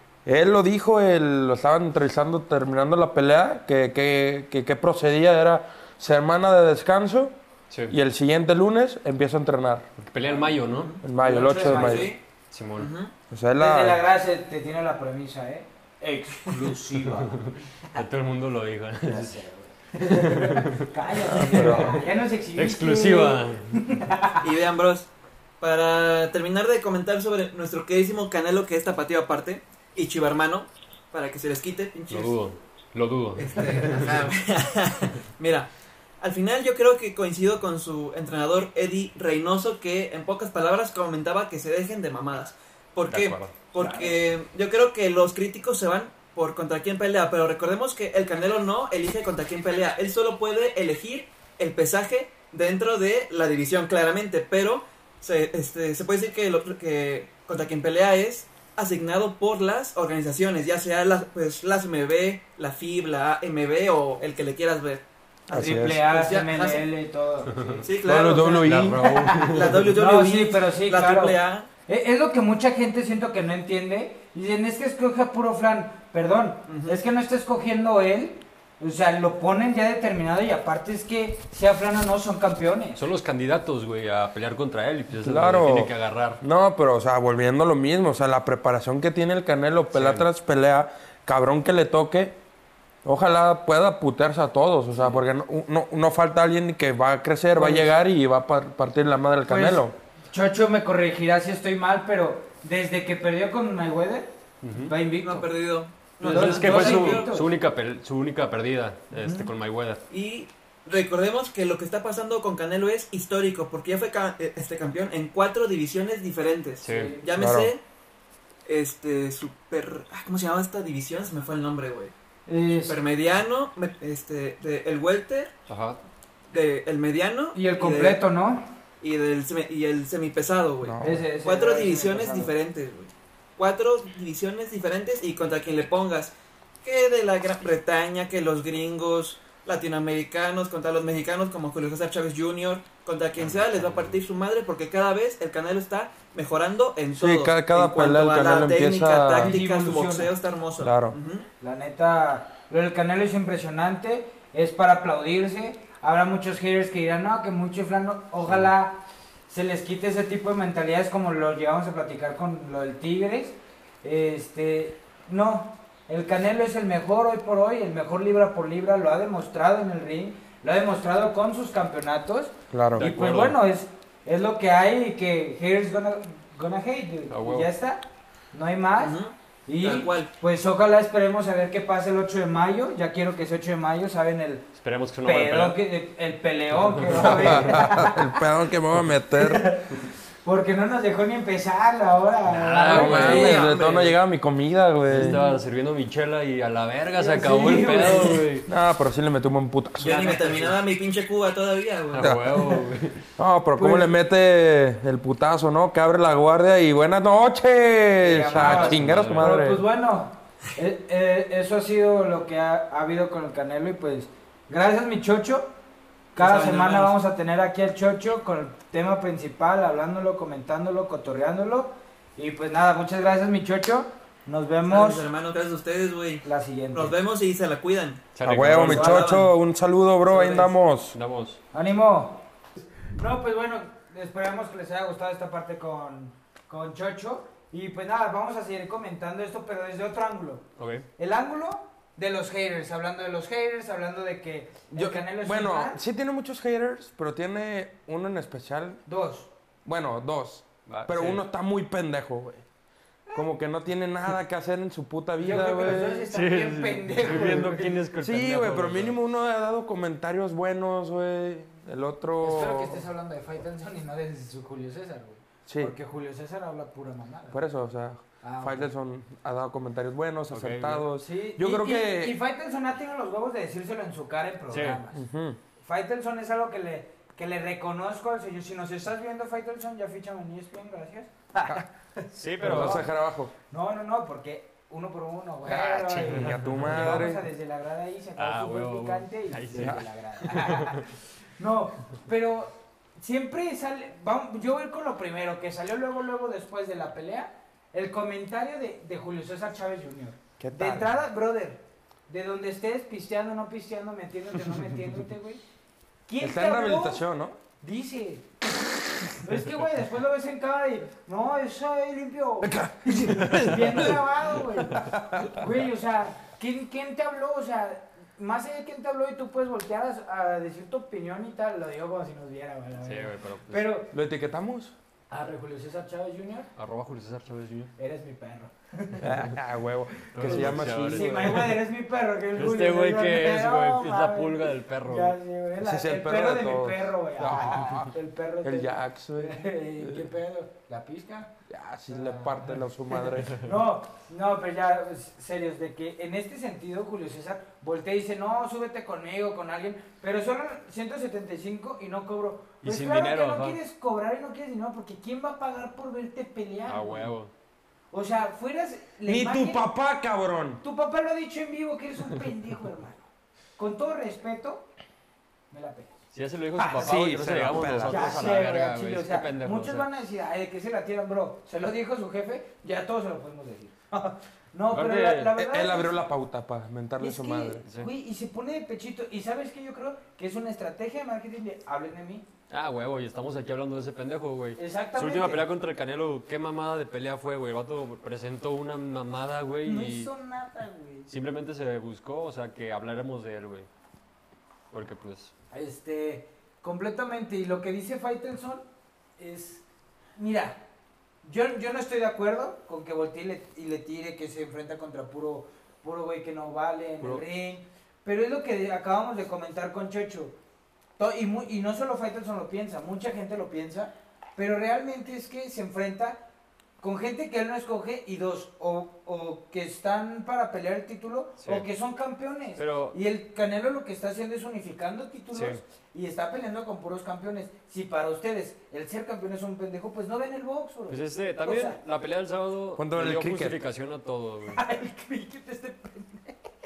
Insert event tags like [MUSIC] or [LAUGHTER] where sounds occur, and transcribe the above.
Él lo dijo, él, lo estaban entrevistando terminando la pelea, que, que, que- que procedía era semana de descanso sí. y el siguiente lunes empieza a entrenar, Porque pelea en mayo, ¿no? en mayo, el 8 de mayo. Sí. Simón. Ujú. O sea, Desde es la la... gracia te tiene la premisa, ¿eh? Exclusiva. A todo el mundo lo dijo. [LAUGHS] Ya sé, güey. Cállate. ya nos exhibiste. Exclusiva. Y vean, bros, para terminar de comentar sobre nuestro queridísimo Canelo, que es tapatío aparte, y chivarmano, para que se les quite, Lo pinches. dudo. Lo dudo. Este, [LAUGHS] ajá. Mira, al final yo creo que coincido con su entrenador Eddie Reynoso, que en pocas palabras comentaba que se dejen de mamadas. ¿Por De qué? acuerdo. Porque yo creo que los críticos se van por contra quién pelea, pero recordemos que el Canelo no elige contra quién pelea, él solo puede elegir el pesaje dentro de la división, claramente, pero se, este, se puede decir que, lo, que contra quien pelea es asignado por las organizaciones, ya sea las, pues, las MB, la FIB, la AMB o el que le quieras ver. Así es. Triple A, Pues ya, CMNL y todo. sí. Sí, claro. o sea, WWE. La Raw. la WWE, No, sí, pero sí, la claro. AAA. E, Es es lo que mucha gente siento que no entiende. Dicen, es que escoge a puro flan. Perdón, Ujú. es que no está escogiendo él O sea, lo ponen ya determinado y aparte es que, sea Fran o no, son campeones. Son los candidatos, güey, a pelear contra él y pues es el Claro. que tiene que agarrar. No, pero, o sea, volviendo a lo mismo, o sea, la preparación que tiene el Canelo, pelea tras pelea, cabrón que le toque, ojalá pueda putearse a todos, o sea, porque no, no, no falta alguien que va a crecer, va a llegar y va a par- partir la madre del Pues, Canelo. Chocho me corregirá si estoy mal, pero desde que perdió con Mayweather, va No invicto. ha perdido. No, Pues es que no fue sé su, qué- su única, pel- su única perdida este, con Mayweather. Y recordemos que lo que está pasando con Canelo es histórico, porque ya fue ca- eh, este campeón en cuatro divisiones diferentes. Sí. Llámese este super ah, ¿cómo se llamaba esta división? Se me fue el nombre, güey. Es- Supermediano, me- este de- el welter, Ajá. de, el mediano y el de- completo, ¿no? y del semi- y el semipesado, güey. No. Ese- ese Cuatro era el divisiones pasado. diferentes, güey. Cuatro divisiones diferentes y contra quien le pongas. Que de la Gran Bretaña, que los gringos, latinoamericanos, contra los mexicanos como Julio César Chávez Jr., contra Ah, quien sea, les va a partir su madre porque cada vez el Canelo está mejorando en Sí, todo. cada- cada En cuanto pelea el a la Canelo técnica, empieza- táctica, su Evoluciona. boxeo está hermoso. Claro. Ujú. La neta, lo del Canelo es impresionante, es para aplaudirse. Habrá muchos haters que dirán, no, que mucho flan, no". ojalá se les quite ese tipo de mentalidades como lo llevamos a platicar con lo del Tigres. Este, no, el Canelo es el mejor hoy por hoy, el mejor libra por libra, lo ha demostrado en el ring, lo ha demostrado con sus campeonatos. Claro. De y [LAUGHS] pues acuerdo. bueno, es, es lo que hay y que haters gonna, gonna hate, dude. A huevo. Y ya está, no hay más. Ujú. Y Tal cual. pues ojalá esperemos a ver qué pasa el 8 de mayo. Ya quiero que ese 8 de mayo, saben el Esperemos que no vaya a pedo pelear. que, el peleón que va a [LAUGHS] haber. el pedo que me va [LAUGHS] a meter. Porque no nos dejó ni empezar la hora. Nah, No güey, mames, de todo no hombre. llegaba mi comida, güey. Estaba sirviendo mi chela y a la verga se Sí, acabó güey. el pedo, güey. No, Ah, pero sí le metimos un putazo. Yo ni me terminaba mi pinche Cuba todavía, güey. A huevo, güey. No, pero cómo Pues- le mete el putazo, ¿no? Que abre la guardia y buenas noches. Sí, A amor. chingar a su Pero, madre. pues bueno, eh, eh, eso ha sido lo que ha, ha habido con el Canelo. Y pues gracias, mi Chocho. Cada Pues, saben, semana hermanos. vamos a tener aquí al Chocho con el tema principal, hablándolo, comentándolo, cotorreándolo. Y pues nada, muchas gracias, mi Chocho. Nos vemos Gracias, hermano, gracias a ustedes, güey. la siguiente. Nos vemos y se la cuidan. A huevo, mi cabrón. chocho. Un saludo, bro. Ahí Saludos. andamos. Andamos. ¡Ánimo! No, pues bueno, esperamos que les haya gustado esta parte con, con Chocho. Y pues nada, vamos a seguir comentando esto, pero desde otro ángulo. Ok. El ángulo de los haters, hablando de los haters, hablando de que el Yo- Canelo es bueno, un mal. sí tiene muchos haters, pero tiene uno en especial. Dos. Bueno, dos. Va, pero sí. uno está muy pendejo, güey. Como que no tiene nada que hacer en su puta Yo vida, creo que los dos güey. están bien pendejos. Estoy viendo quién es el Sí, pendejo, güey, pero mínimo uno ha dado comentarios buenos, güey. El otro. Espero que estés hablando de Fight Nelson y no de su Julio César, güey. Sí, Porque Julio César habla pura mamada. por eso, o sea, Ah, ok. Faitelson ha dado comentarios buenos, Ok, acertados. Sí, Yo y- creo y- que- Y Faitelson ha tenido los huevos de decírselo en su cara en programas. Ujú. Faitelson es algo que le, que le reconozco al señor. Si nos estás viendo, Faitelson, ya ficha en E ESPN, gracias. Sí, Pero pero. vas a dejar abajo. No, no, no, porque uno por uno, güey. Ah, chinga tu madre. Vamos a desde la grada ahí, se acaba Ah, el fútbol huevo, huevo. picante y Ahí sí. desde la grada. [LAUGHS] no, pero siempre sale. vamos- yo voy a ir con lo primero, que salió luego, luego después de la pelea, el comentario de, de Julio César Chávez Jr. ¿Qué De tal? entrada, brother, de donde estés pisteando, no pisteando, metiéndote, no metiéndote, güey. ¿Quién Está te en habló? rehabilitación, ¿no? Dice. Pero es que, güey, después lo ves en cámara y. No, eso es limpio. Bien grabado, güey. Güey, o sea, ¿quién, quién te habló? O sea, más allá de quién te habló y tú puedes voltear a, a decir tu opinión y tal. Lo digo como si nos viera, güey. la Sí, verdad. güey, pero. pues, Pero, ¿Lo etiquetamos? ah, pero Julio César Chávez Jr., Arroba Julio César Chávez Jr. eres mi perro. [LAUGHS] ah, huevo. Que Los se llama Y boxeadores. así. si Mayweather eres mi perro, que es Este Julio güey César, que es, no, güey. Es la mames. pulga del perro. Ya güey. sé, güey, Ese la- es el el perro perro de de mi todos. perro, [LAUGHS] güey. Ah, El perro El de- Jax, güey. Ey, [LAUGHS] ¿Qué pedo? ¿La pizca? Ya, sí le parte la su [LAUGHS] madre. No, no, pero ya, s- serios, de que en este sentido Julio César voltea y dice, no, súbete conmigo, con alguien, pero solo 175 y no cobro. Y Pues sin claro dinero, que no ajá. quieres cobrar y no quieres dinero, porque ¿quién va a pagar por verte pelear? A güey? Ah, huevo. O sea, fueras... la Ni imagen- tu papá, cabrón. Tu papá lo ha dicho en vivo que eres un pendejo, [LAUGHS] hermano. Con todo respeto, me la pelas. Si ya se lo dijo su papá, Ah, sí, güey, pero se se la llegamos pela. nosotros Ya a sé, la güey, verga, al güey. chile, o Es que sea, pendejo. muchos van a decir, [LAUGHS] ay, de que se la tiran, bro. Se lo dijo su jefe, ya todos se lo podemos decir. No, pero la, la verdad. Él abrió la pauta para mentarle es su que, madre. Güey, y se pone de pechito. Y sabes que yo creo que es una estrategia de marketing de hablen de mí. Ah, huevo, y estamos aquí hablando de ese pendejo, güey. Exactamente. Su última pelea contra el Canelo, ¿qué mamada de pelea fue, güey? El vato presentó una mamada, güey, No y hizo nada, güey. simplemente se buscó, o sea, que habláramos de él, güey. Porque, pues, Este, completamente. Y lo que dice Faitelson es, mira, yo, yo no estoy de acuerdo con que voltee y le, y le tire, que se enfrenta contra puro puro güey que no vale en Puro- el ring. Pero es lo que acabamos de comentar con Checho. To- Y, mu- y no solo Faitelson lo piensa, mucha gente lo piensa. Pero realmente es que se enfrenta con gente que él no escoge y dos, o, o que están para pelear el título Sí. o que son campeones. pero Y el Canelo lo que está haciendo es unificando títulos Sí. y está peleando con puros campeones. Si para ustedes el ser campeón es un pendejo, pues no ven el box, bro. [LAUGHS] Pues este, también O sea- la pelea del sábado ¿Cuánto vale le el dio cricket? justificación a todo, güey. El cricket este pendejo.